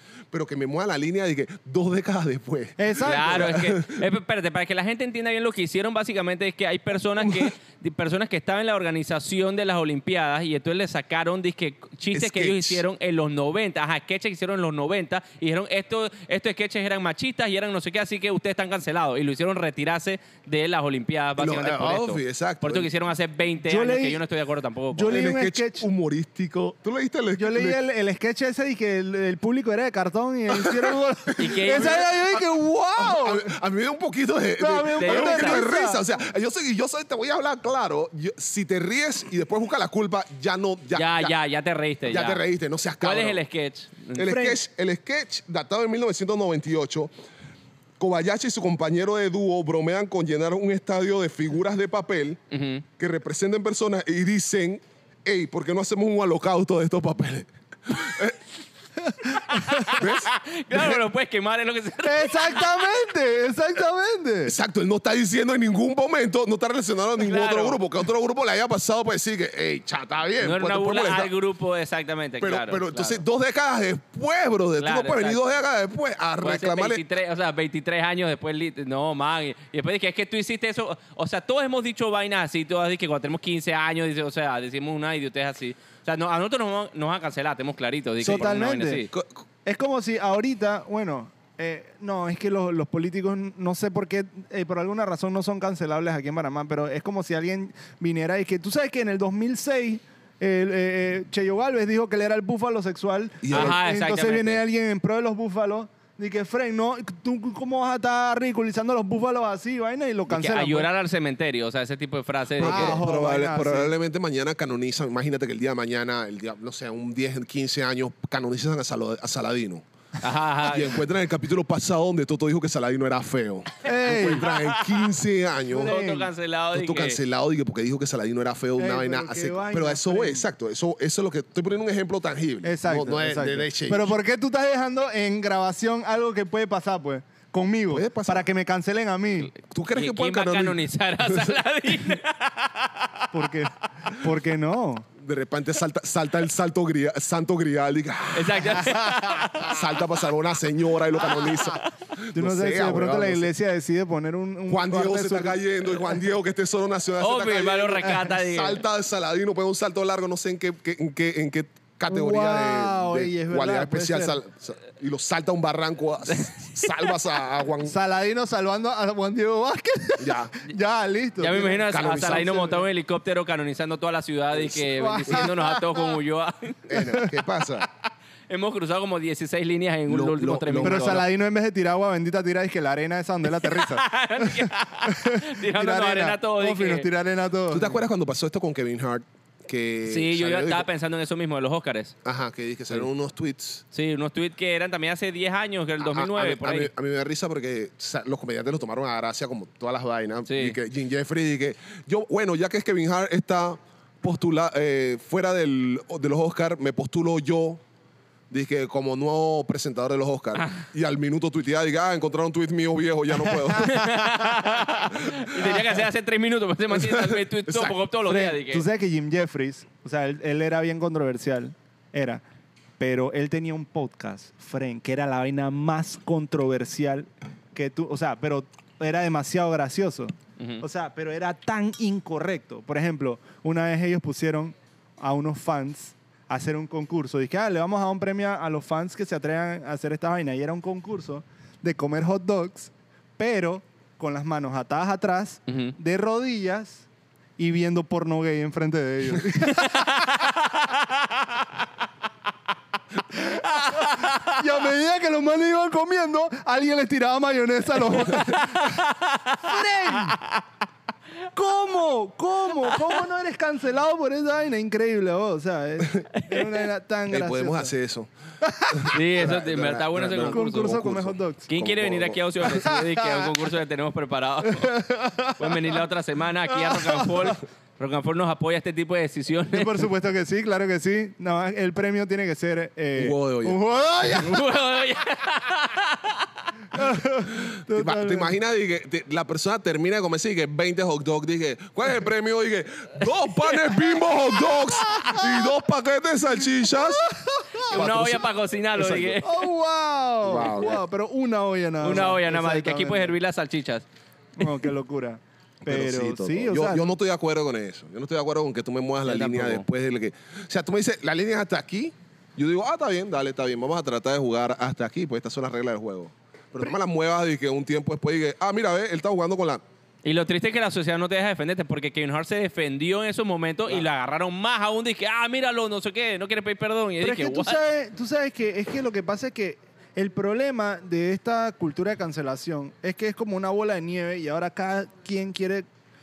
pero que me mueva la línea de que dos décadas después Exacto. Claro, es que, eh, espérate, para que la gente entienda bien lo que hicieron, básicamente es que hay personas que, di- personas que estaban en la organización de las Olimpiadas y entonces le sacaron disque, chistes que ellos Sketch. hicieron en los 90, ajá, sketches que hicieron en los 90 y dijeron esto, estos sketches eran machistas y eran no sé qué, así que ustedes están cancelados y lo hicieron retirarse de las Olimpiadas, Lo- básicamente por ah, esto. obvio, exacto. Por esto que hicieron hace 20 Yo años, leí- que yo no estoy de acuerdo tampoco. con yo leí el un sketch, sketch. humorístico tú leíste el Yo leí el- el, el sketch ese y que el, el público era de cartón y hicieron un gol. ¿Y qué? Esa era yo y que A, ¡wow! a- a mí me da un poquito de, No, a mí me de- da a mí me da un risa. poquito de risa. O sea, yo, soy, yo soy- te voy a hablar claro. Yo- si te ríes y después buscas la culpa, ya no. Ya, Ya, ya, ya te reíste. ya te reíste, no seas ¿Cuál cabrón. es el sketch? El Frank. sketch, el sketch datado en 1998. Kobayashi y su compañero de dúo bromean con llenar un estadio de figuras de papel que representen personas y dicen, hey, ¿por qué no hacemos un holocausto de estos papeles? Claro, pero lo puedes quemar, es lo que se... Exactamente, exactamente. Exacto, él no está diciendo en ningún momento, no está relacionado a ningún Claro. otro grupo, que a otro grupo le haya pasado para decir que, hey, cha, está bien. No era pues, una te puedo burla molestar". al grupo, exactamente. Pero, claro, pero claro. entonces, dos décadas después, bro, Claro, tú no puedes venir exacto. dos décadas después a Puede ser reclamarle. 23, o sea, 23 años después, li- no, man. Y y después dije, es que tú hiciste eso. O sea, todos hemos dicho vainas así, todas dije que cuando tenemos 15 años, dice, o sea, decimos una idiotez así. O sea, no, a nosotros nos, van- nos van a cancelar, tenemos clarito. dije, por una vaina Totalmente. así. Co- co- Es como si ahorita, bueno, eh, no, es que los, los políticos, n- no sé por qué, eh, por alguna razón no son cancelables aquí en Panamá, pero es como si alguien viniera y que, tú sabes que en el 2006... el, eh, eh, Cheyo Galvez dijo que él era el búfalo sexual. Y Eh, Ajá, entonces exactamente. viene alguien en pro de los búfalos. Y que, Frank, no, ¿tú cómo vas a estar ridiculizando a los búfalos así, vaina? Y lo Dije, cancelan. a pues. llorar al cementerio, o sea, ese tipo de frases. Porque Ah, joder, probable- vaina, sí. probablemente mañana canonizan, imagínate que el día de mañana, el día, no sé, un 10, 15 años, canonizan a, Salo- a Saladino. Ajá, ajá. Y encuentran el capítulo pasado donde Toto dijo que Saladino era feo. pues?" Ey. Encuentran en 15 años. Todo cancelado. Toto dije, cancelado dije, porque dijo que Saladino era feo, Ey, una vaina pero qué hace- vaina, Pero eso, Fren. exacto, eso, eso es lo que estoy poniendo un ejemplo tangible. Exacto. No, no es exacto. de- de shade. Pero ¿por qué tú estás dejando en grabación algo que puede pasar, pues? Conmigo. Puede pasar. Para que me cancelen a mí. ¿Tú crees dije, que ¿Quién pueden va a canonizar? canonizar a Saladino? Porque, porque no. De repente salta, salta el salto gri- santo grial y Exacto. salta para salvar a una señora y lo canoniza. Tú no, No sabes sé, si de pronto abogado, no la sé. iglesia decide poner un... un Juan Diego parte se de está su- cayendo y Juan Diego que esté solo en la ciudad. se Oh, está mi hermano cayendo. rescata, dije. Salta de Saladino, pega un salto largo, no sé en qué, qué- en qué, en qué categoría Wow, de, de oye, es verdad, cualidad puede especial. ser. sal- sal- y lo salta a un barranco, a- salvas a, a Juan. Saladino salvando a Juan Diego Vázquez. Ya. ya, listo. Ya me imagino a, a Canonizado. Saladino montado en un helicóptero canonizando toda la ciudad y que bendiciéndonos a todos con Ulloa. Ena, ¿Qué pasa? Hemos cruzado como 16 líneas en un- Lo- los últimos lo- tres lo- Pero minutos. Saladino en vez de tirar agua bendita, tira es que la arena esa donde él aterriza. Tirando arena, a todos. Ofi, dije. nos tira arena a todos. ¿Tú te acuerdas cuando pasó esto con Kevin Hart? Que Sí, yo salió ya y estaba dijo- pensando en eso mismo, de los Óscares. Ajá, que dije, salieron unos tweets Sí, unos tweets que eran también hace 10 años, que era el A- 2009, a, a mí- por a mí, ahí. a mí me da risa porque o sea, los comediantes lo tomaron a gracia como todas las vainas. Sí. Y que Jim Jeffrey y que yo, bueno, ya que Kevin Hart está postula, eh, fuera del, de los Oscars, me postulo yo. Dije, como nuevo presentador de los Oscars. Y al minuto tuiteaba, diga, ah, encontraron un tweet mío viejo, ya no puedo. Eh, Y tenía que hacer hace 3 minutos, pues, pero se mantiene tal vez tweet todo- Exacto. poco- todos los días. Fred, dije. Tú sabes que Jim Jeffries, o sea, él, él era bien controversial, era, pero él tenía un podcast, Fren, que era la vaina más controversial que tú, o sea, pero era demasiado gracioso. Ujú. O sea, pero era tan incorrecto. Por ejemplo, una vez ellos pusieron a unos fans a hacer un concurso. Dije, ah, le vamos a dar un premio a los fans que se atrevan a hacer esta vaina. Y era un concurso de comer hot dogs, pero con las manos atadas atrás, Ujú. de rodillas y viendo porno gay enfrente de ellos. y a medida que los manes iban comiendo, alguien les tiraba mayonesa a los ¡Fren! ¿Cómo? ¿Cómo? ¿Cómo no eres cancelado por esa vaina? Increíble, vos. O sea, es, es una vaina tan Eh, graciosa. podemos hacer eso. Sí, eso te- está bueno ese Un un concurso. concurso con hot dogs. ¿Quién Con- quiere con- venir aquí a Ocio Venezuela? Dice que un concurso que tenemos preparado. Pueden venir la otra semana aquí a Rock and Fall. Rock and Fall nos apoya este tipo de Sí, decisiones. por supuesto que sí, claro que sí. No, el premio tiene que ser. eh, Un huevo de olla. un huevo de olla. ¿Te, ima- Totalmente. te imaginas? Dije, te- la persona termina de comer, dije, 20 hot dogs. Dije, ¿cuál es el premio? Dije, dos panes bimbo hot dogs y dos paquetes de salchichas. Una olla Patrocin- para cocinarlo. Exacto. dije. ¡Oh, wow! Wow, Wow, Pero una olla nada más. Una olla nada más. Que aquí puedes Ah, Exactamente. hervir las salchichas. No, qué locura. Pero, Toto, sí, o yo, sea. yo no estoy de acuerdo con eso. Yo no estoy de acuerdo con que tú me muevas la Yo línea tampoco. después de lo que. O sea, tú me dices, la línea es hasta aquí. Yo digo, ah, está bien, dale, está bien. Vamos a tratar de jugar hasta aquí, pues estas son las reglas del juego. Pero no me las muevas y que un tiempo después dije, ah, mira, ve, él está jugando con la. Y lo triste es que la sociedad no te deja defenderte porque Kevin Hart se defendió en esos momentos y lo agarraron más aún. Dije, ah, míralo, no sé qué, no quiere pedir perdón. Y Pero dije, es que tú "What?". sabes, tú sabes que es que lo que pasa es que el problema de esta cultura de cancelación es que es como una bola de nieve y ahora cada quien quiere